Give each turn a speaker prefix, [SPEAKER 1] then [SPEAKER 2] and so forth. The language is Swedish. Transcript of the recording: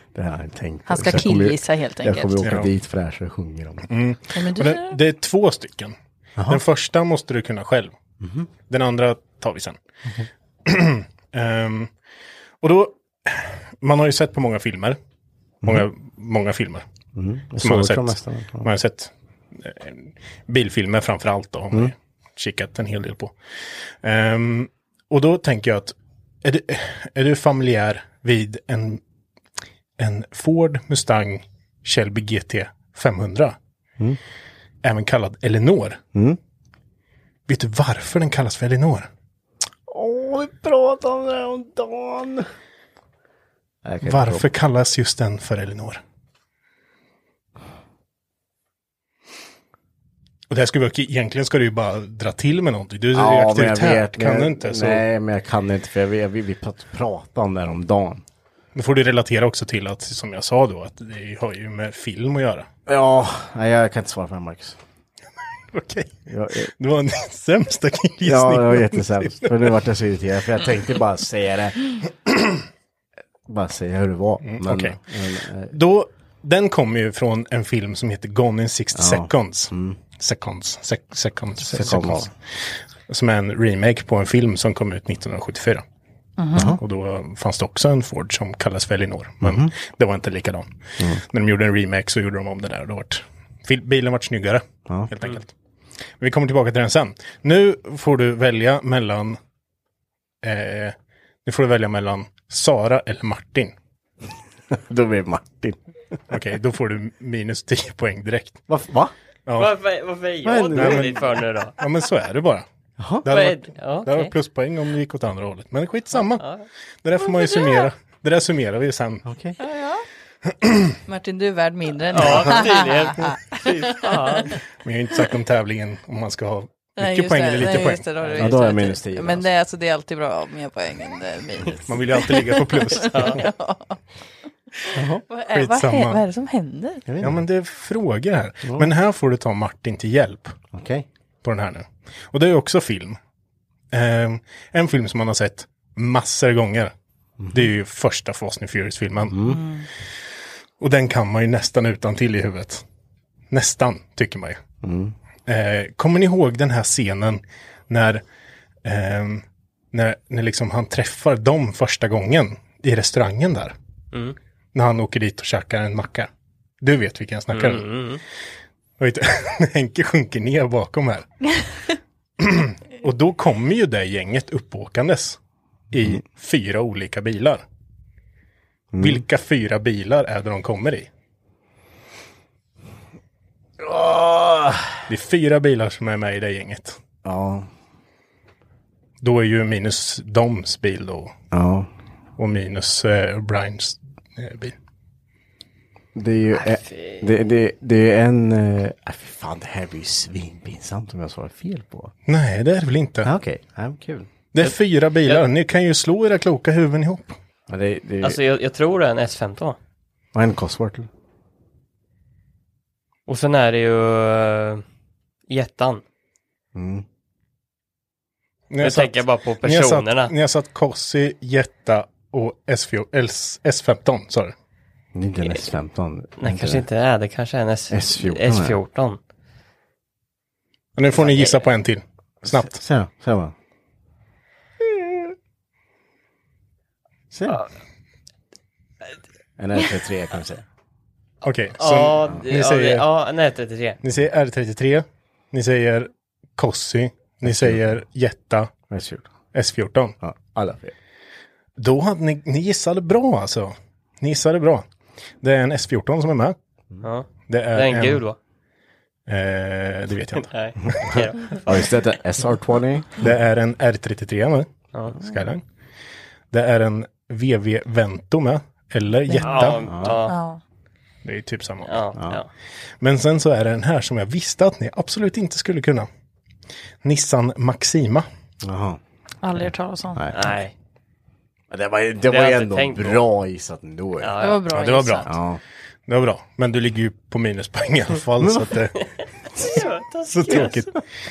[SPEAKER 1] Det här har jag tänkt.
[SPEAKER 2] Han ska
[SPEAKER 1] Så jag kommer ju-
[SPEAKER 2] killgissa helt
[SPEAKER 1] Jag kommer
[SPEAKER 2] enkelt.
[SPEAKER 1] åka
[SPEAKER 3] Ja.
[SPEAKER 1] dit för det här så jag sjunger om det.
[SPEAKER 3] Mm,
[SPEAKER 2] Ja, men
[SPEAKER 3] Och
[SPEAKER 2] du,
[SPEAKER 3] det, det är två stycken. Den första måste du kunna själv.
[SPEAKER 1] Mhm.
[SPEAKER 3] Den andra tar vi sen. Ehm, och då, man har ju sett på många filmer. Många,
[SPEAKER 1] Mhm.
[SPEAKER 3] många filmer. Som man, har
[SPEAKER 1] Sorkan
[SPEAKER 3] sett,
[SPEAKER 1] nästan. Ja.
[SPEAKER 3] man har sett eh, bilfilmer framför allt. Då, har
[SPEAKER 1] Mm.
[SPEAKER 3] man ju kikat en hel del på. Ehm, och då tänker jag att, är du, är du familjär vid en, en Ford Mustang Shelby GT 500?
[SPEAKER 1] Mm.
[SPEAKER 3] Även kallad Elinor. Vet du varför den kallas för Elinor?
[SPEAKER 1] Åh, vi pratade om det här om dagen. Jag kan inte
[SPEAKER 3] Varför kallas just den för Elinor? Och det här ska vi, egentligen ska du ju bara dra till med någonting. Du är ju
[SPEAKER 1] Ja, men jag
[SPEAKER 3] auktoritär,
[SPEAKER 1] vet.
[SPEAKER 3] kan
[SPEAKER 1] men,
[SPEAKER 3] du inte? Så
[SPEAKER 1] Nej, men jag kan inte för jag, vet- vi, vi prat- pratade om det här om dagen.
[SPEAKER 3] Då får du relatera också till att, som jag sa då, att det har ju med film att göra.
[SPEAKER 1] Ja, nej, jag kan inte svara på det här, Marcus.
[SPEAKER 3] Okej.
[SPEAKER 1] Jag,
[SPEAKER 3] Det var den sämsta killgissningen.
[SPEAKER 1] ja, jag var jättesämst. För nu vart jag så irriterad för jag tänkte bara säga det. bara säga hur det var. Men,
[SPEAKER 3] Mm, okej.
[SPEAKER 1] men, eh,
[SPEAKER 3] Då, den kommer ju från en film som heter Gone in 60 seconds. Seconds, sec, seconds, seconds.
[SPEAKER 1] Seconds.
[SPEAKER 3] Som är en remake på en film som kom ut 1974. Och då fanns det också en Ford som kallas för Elinor. Men det var inte likadan. När de gjorde en remake så gjorde de om det där. Och då vart, fil- bilen vart snyggare, helt enkelt. Men vi kommer tillbaka till den sen. Nu får du välja mellan... Eh, nu får du välja mellan Sara eller Martin.
[SPEAKER 1] då blir det Martin.
[SPEAKER 3] Okej, då får du minus 10 poäng direkt.
[SPEAKER 1] Va? va?
[SPEAKER 4] Varför, varför är
[SPEAKER 1] Vad
[SPEAKER 4] jag
[SPEAKER 1] händer?
[SPEAKER 4] dålig för nu då?
[SPEAKER 3] Ja, men så är det bara. Det
[SPEAKER 4] Vad
[SPEAKER 3] hade
[SPEAKER 4] är
[SPEAKER 3] varit,
[SPEAKER 4] det? Ja,
[SPEAKER 3] det hade
[SPEAKER 4] okej.
[SPEAKER 3] varit pluspoäng om det gick åt andra hållet. Men skitsamma. Det där får man ju summera. Det där summerar vi sen.
[SPEAKER 1] Okej.
[SPEAKER 2] Martin, du är värd mindre än jag.
[SPEAKER 4] Ja, tydligen. Fy fan.
[SPEAKER 3] Men jag har inte sagt om tävlingen, om man ska ha
[SPEAKER 2] Nej,
[SPEAKER 3] mycket
[SPEAKER 2] just
[SPEAKER 3] poäng
[SPEAKER 2] det.
[SPEAKER 3] eller lite
[SPEAKER 2] Nej,
[SPEAKER 3] poäng.
[SPEAKER 2] just det, har du
[SPEAKER 1] Ja,
[SPEAKER 2] rätt
[SPEAKER 1] då har jag
[SPEAKER 2] i.
[SPEAKER 1] minus tio,
[SPEAKER 2] Men det, är alltså, det är alltid bra att ha mer poäng än eh, minus.
[SPEAKER 3] Man vill ju alltid ligga på plus.
[SPEAKER 2] Vad är, vad,
[SPEAKER 3] skitsamma.
[SPEAKER 2] hä- vad är det som händer?
[SPEAKER 3] Ja, men det är frågor här. Men här får du ta Martin till hjälp
[SPEAKER 1] Okej.
[SPEAKER 3] på den här nu. Och det är också film. Eh, en film som man har sett massor gånger. Det är ju första Fast and Furious-filmen. Och den kan man ju nästan utan till i huvudet. Nästan, tycker man ju. Eh, kommer ni ihåg den här scenen när, ehm, när, när liksom han träffar dem första gången i restaurangen där? När han åker dit och käkar en macka. Du vet vilken jag snackar om. Jag vet, Henke sjunker ner bakom här. och då kommer ju det gänget uppåkandes i
[SPEAKER 1] Mm.
[SPEAKER 3] fyra olika bilar. Vilka fyra bilar är det de kommer i?
[SPEAKER 1] Åh!
[SPEAKER 3] Det är fyra bilar som är med i det gänget.
[SPEAKER 1] Ja,
[SPEAKER 3] Då är ju minus Doms bil då
[SPEAKER 1] ja.
[SPEAKER 3] och minus eh, Brians eh, bil.
[SPEAKER 1] Det är ju eh, det, det, det är en... eh, ah, fy fan, det här blir ju svinpinsamt om jag svarar fel på.
[SPEAKER 3] Nej, det är det väl inte.
[SPEAKER 1] Ja, Okej, okay. kul.
[SPEAKER 3] Det är fyra bilar. Ni kan ju slå era kloka huvuden ihop.
[SPEAKER 1] Ja, det, det är ju...
[SPEAKER 4] Alltså jag, jag tror det är en S15.
[SPEAKER 1] och en Cosworth.
[SPEAKER 4] Och sen är det ju uh, Jättan.
[SPEAKER 1] Mm.
[SPEAKER 3] Ni har
[SPEAKER 4] Jag
[SPEAKER 3] satt-
[SPEAKER 4] tänker bara på
[SPEAKER 3] ni har satt-
[SPEAKER 4] personerna.
[SPEAKER 3] Ni har satt Kossi, Jetta och S4, S, S15, sa du?
[SPEAKER 1] Det är inte en S15.
[SPEAKER 4] Nej, kanske inte det är. Det kanske är en S-
[SPEAKER 1] S14, ja.
[SPEAKER 4] S14.
[SPEAKER 3] Och Nu får ni gissa på en till. Snabbt.
[SPEAKER 1] Se, se bara. Se. En R33 kan vi säga.
[SPEAKER 3] Okej, så
[SPEAKER 4] Ja, det-
[SPEAKER 3] ni
[SPEAKER 4] ja, det-
[SPEAKER 3] säger,
[SPEAKER 4] ja, nej, 33.
[SPEAKER 3] ni säger R33, ni säger Kossi, ni säger Jetta,
[SPEAKER 1] S14.
[SPEAKER 3] S14.
[SPEAKER 1] Ja, alla fel.
[SPEAKER 3] Då hade ni, ni gissade bra alltså. Ni gissade bra. Det är en S14 som är med.
[SPEAKER 4] Ja.
[SPEAKER 3] Det är,
[SPEAKER 4] Det är en gul va?
[SPEAKER 3] Eh, det vet jag inte.
[SPEAKER 4] Nej. Okej då.
[SPEAKER 1] Ja, just det. SR20.
[SPEAKER 3] Det är en R33 med.
[SPEAKER 4] Ja.
[SPEAKER 3] Skyline. Det är en VV Vento med. Eller Jetta.
[SPEAKER 4] Ja, ja,
[SPEAKER 2] Ja.
[SPEAKER 3] Det är ju typ samma.
[SPEAKER 4] ja, ja.
[SPEAKER 3] Men sen så är det den här som jag visste att ni absolut inte skulle kunna. Nissan Maxima.
[SPEAKER 1] Jaha.
[SPEAKER 2] Aldrig hört talas om.
[SPEAKER 4] Nej.
[SPEAKER 1] Ja, Det var, ju- det
[SPEAKER 4] har
[SPEAKER 1] var ju
[SPEAKER 4] jag inte
[SPEAKER 1] ändå
[SPEAKER 4] tänkt på.
[SPEAKER 1] bra gissat ändå. Ja.
[SPEAKER 2] Det var bra
[SPEAKER 3] Ja, det var
[SPEAKER 2] gissat.
[SPEAKER 3] bra.
[SPEAKER 1] Ja.
[SPEAKER 3] Det var bra. Men du ligger ju på minuspoäng i alla fall. så att det... Så tråkigt.